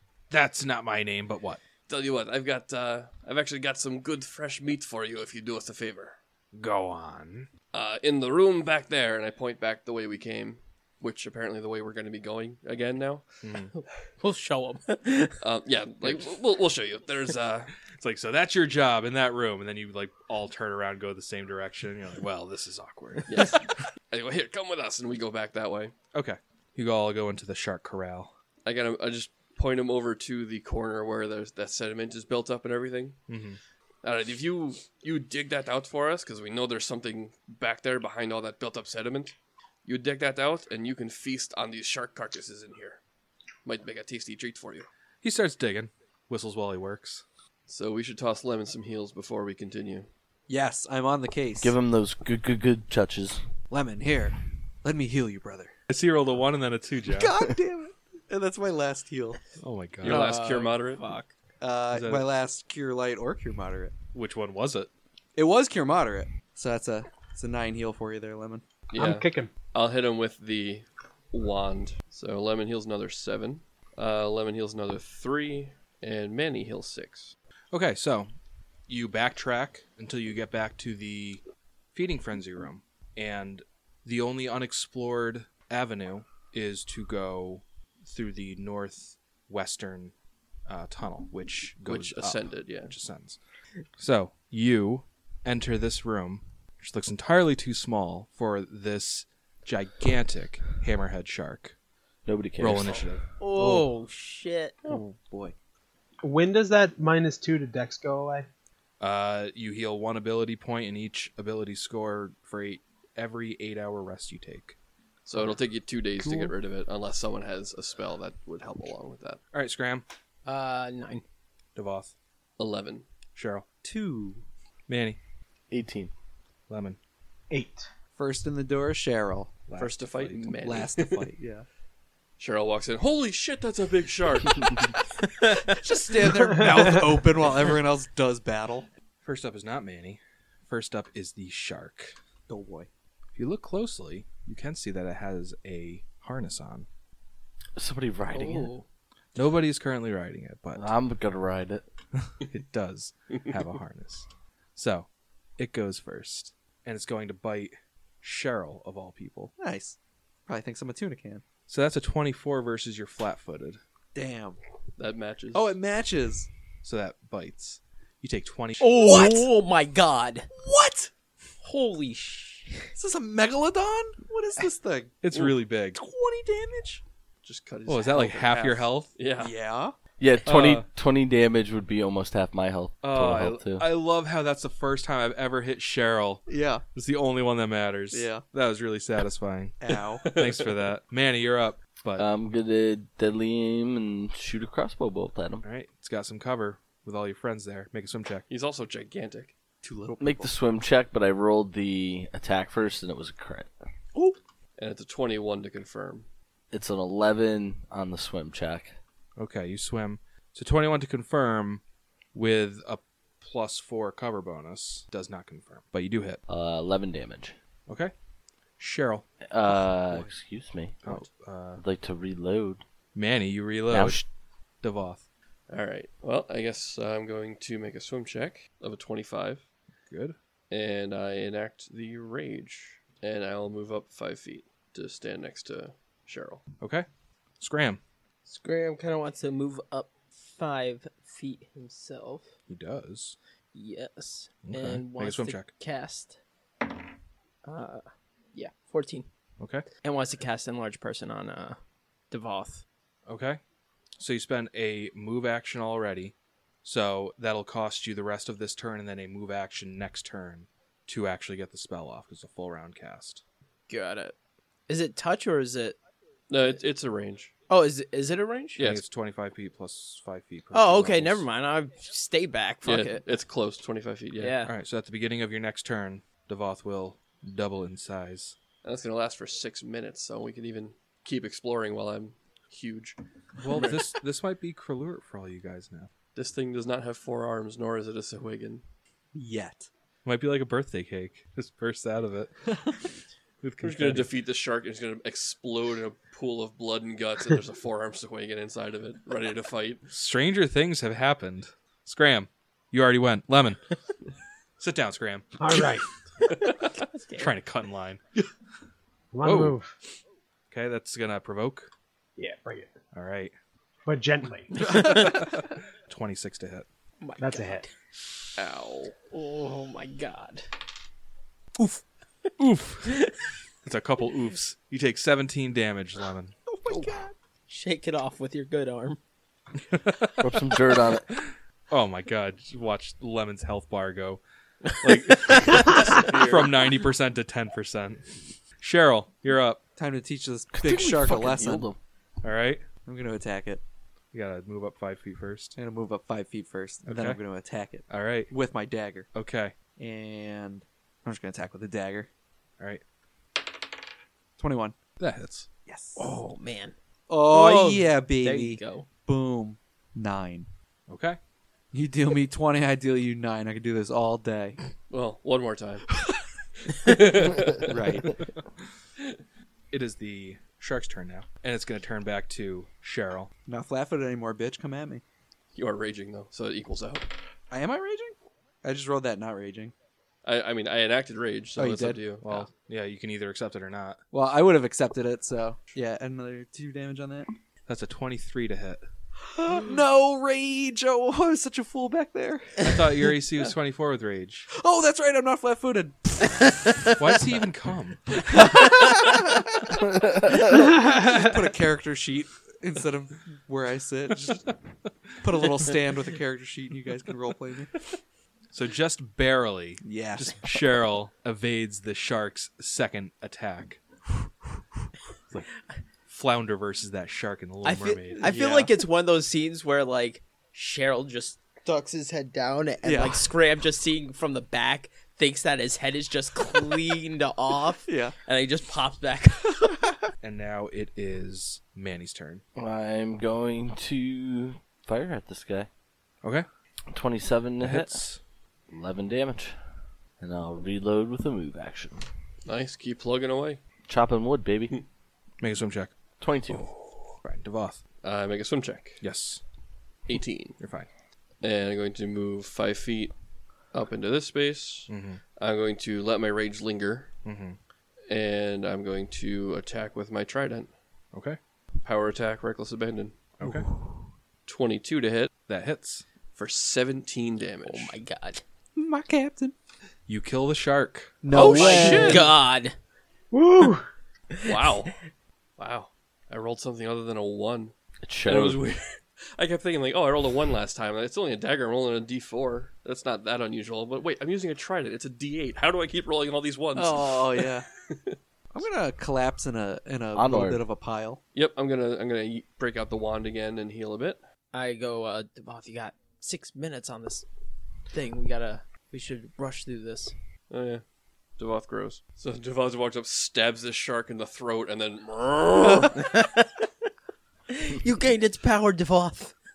That's not my name, but what? Tell you what, I've got, uh, I've actually got some good fresh meat for you if you do us a favor. Go on. Uh, in the room back there, and I point back the way we came, which apparently the way we're going to be going again now. We'll show him. Um, yeah, like we'll, we'll show you. There's, uh, It's like, so that's your job in that room, and then you like all turn around, and go the same direction. And you're like, well, this is awkward. yes. Anyway, here, come with us, and we go back that way. okay, you all go into the shark corral. I gotta I just point him over to the corner where there's that sediment is built up and everything. Mhm. All right, if you you dig that out for us, because we know there's something back there behind all that built up sediment. You dig that out, and you can feast on these shark carcasses in here. Might make a tasty treat for you. He starts digging, whistles while he works. So we should toss Lemon some heels before we continue. Yes, I'm on the case. Give him those good, good, good touches. Lemon here. Let me heal you, brother. I see you rolled a one and then a two, Jeff. God damn it! And that's my last heal. Oh my god! Your last cure moderate. Uh, Is that- my last cure light or cure moderate. Which one was it? It was cure moderate, so that's a it's a nine heal for you there, Lemon. Yeah, I'm kicking. I'll hit him with the wand. So Lemon heals another seven. Uh, Lemon heals another three, and Manny heals six. Okay, so you backtrack until you get back to the feeding frenzy room, and the only unexplored avenue is to go through the northwestern uh, tunnel, which goes which up. ascended. Yeah. which ascends. So you enter this room, which looks entirely too small for this gigantic hammerhead shark. Nobody cares. Roll initiative. Oh, shit. When does that minus two to Dex go away? Uh, you heal one ability point in each ability score for eight, every eight-hour rest you take. So it'll take you two days to get rid of it, unless someone has a spell that would help along with that. All right, Scram, Uh, nine. Devoth, Eleven. Cheryl, Two. Manny, 18. Lemon. Eight. First in the door, Cheryl. First to fight, man. Last to fight. Yeah. Cheryl walks in. Holy shit, that's a big shark. Just stand there, mouth open, while everyone else does battle. First up is not Manny. First up is the shark. Oh boy. If you look closely, you can see that it has a harness on. Somebody riding Oh. Ooh. Nobody is currently riding it, but it. I'm gonna ride it. it does have a harness. So, it goes first, and it's going to bite Cheryl of all people. Nice. Probably thinks I'm a tuna can. So that's a 24 versus your flat-footed. Damn. that matches. Oh, it matches. So that bites. You take 20. Oh, my god. What? Holy shit. Is this a megalodon? What is this thing? It's really big. Twenty damage? just cut. His Oh, is that like in half your health? Yeah. Yeah. Yeah, 20, Uh. 20 damage would be almost half my health. total Oh, health I, too. I love how that's the first time I've ever hit Cheryl. Yeah. It's the only one that matters. Yeah. That was really satisfying. Ow. Thanks for that. Manny, you're up. But, Uh, I'm gonna deadly aim and shoot a crossbow bolt at him. all right, it's got some cover with all your friends there. Make a swim check. He's also gigantic. Too little. Make the swim check, but I rolled the attack first, and it was a crit. And it's a 21 to confirm. It's an 11 on the swim check. Okay, you swim. So 21 to confirm with a plus 4 cover bonus. Does not confirm, but you do hit. Uh, 11 damage. Okay. Cheryl. Uh, excuse me. Oh, uh, I'd like to reload. Manny, you reload. Now sh- Devoth. All right. Well, I guess I'm going to make a swim check of a 25, Good. and I enact the rage, and I'll move up five feet to stand next to Cheryl. Okay. Scram. Scram kind of wants to move up five feet himself. He does. Yes, Okay. Make a and wants swim to check. cast. Uh, yeah, fourteen, Okay. and wants to cast enlarge person on uh, Devoth. Okay. So you spend a move action already. So that'll cost you the rest of this turn and then a move action next turn to actually get the spell off because it's a full round cast. Got it. Is it touch or is it? No, it, it's a range. Oh, is it, is it a range? I Yeah, think it's, it's 25 feet plus 5 feet. per Oh, two okay. levels. Never mind. I stay back. yeah, Fuck it. it's close, 25 feet. Yeah. Yeah. All right. So at the beginning of your next turn, Devoth will double in size. And that's going to last for six minutes, so we can even keep exploring while I'm huge. Well, this this might be Kralurt for all you guys now. This thing does not have four arms, nor is it a Sahuagin. Yet. Might be like a birthday cake. Just bursts out of it. With We're just going confetti. to defeat the shark, and it's going to explode in a pool of blood and guts, and there's a four-armed Sahuagin inside of it, ready to fight. Stranger things have happened. Scram. You already went. Lemon. Sit down, Scram. All right, Trying to cut in line. one Whoa. move. Okay, that's gonna provoke. Yeah, bring it, All right, but gently. twenty six to hit. My That's a God. hit. Ow. Oh my god. Oof. It's a couple oofs. You take seventeen damage, Lemon. Oh my god. Shake it off with your good arm. Rub some dirt on it. Oh my god! Just Watch Lemon's health bar go like from ninety percent to ten percent. Cheryl, you're up. Time to teach this big shark a lesson. All right, I'm going to attack it. you gotta move up five feet first. I'm going to move up five feet first, and then Okay. I'm going to attack it All right, with my dagger. okay, And I'm just going to attack with a dagger. all right. 21. That hits. Yes. Oh man. Oh, Oh, yeah, There baby. you go. Boom. Nine. Okay. You deal me 20, I deal you nine. I can do this all day. Well, one more time. Right. It is the shark's turn now, and it's gonna turn back to Cheryl. Not flat footed anymore, bitch. Come at me. You are raging, though, so it equals out. I am I raging? I just rolled that not raging. I, I mean, I enacted rage, so Oh, you it's up did? to you. Well, yeah, you can either accept it or not. Well, I would have accepted it, so yeah, another two damage on that. That's a twenty-three to hit. no rage! Oh, I was such a fool back there. I thought your AC was twenty-four with rage. Oh, that's right, I'm not flat footed. Why does he even come? Put a character sheet instead of where I sit. Just put a little stand with a character sheet and you guys can roleplay me. So just barely, Yeah. just Cheryl evades the shark's second attack. It's like Flounder versus that shark in the Little I feel, Mermaid. I feel Yeah. like it's one of those scenes where like Cheryl just ducks his head down and Yeah. like Scram just seeing from the back thinks that his head is just cleaned off yeah. and he just pops back. and now it is Manny's turn. I'm going to fire at this guy. Okay, 27 to hit. hits. 11 damage. And I'll reload with a move action. Nice. Keep plugging away. Chopping wood, baby. Make a swim check. 22. Right, Devoth. I Uh, make a swim check. Yes, 18. you're fine. And I'm going to move five feet up into this space. I'm going to let my rage linger. Mm-hmm. And I'm going to attack with my trident. Okay, Power attack, reckless abandon. okay, 22 to hit that hits. for 17 damage. oh my god. My captain. You kill the shark. No my god. Woo! Wow. wow. I rolled something other than a 1. It And it was shows. weird. I kept thinking, like, oh, I rolled a 1 last time. It's only a dagger. I'm rolling a d4. That's not that unusual. But wait, I'm using a trident. It's a d8. How do I keep rolling all these 1s? Oh yeah. I'm gonna collapse in a in a Onward. little bit of a pile. Yep, I'm gonna I'm gonna y- break out the wand again and heal a bit. I go, uh Devoth, you got six minutes on this thing. We gotta. We should rush through this. Oh yeah. Devoth grows. So Devoth walks up, stabs this shark in the throat, and then You gained its power, Devoth.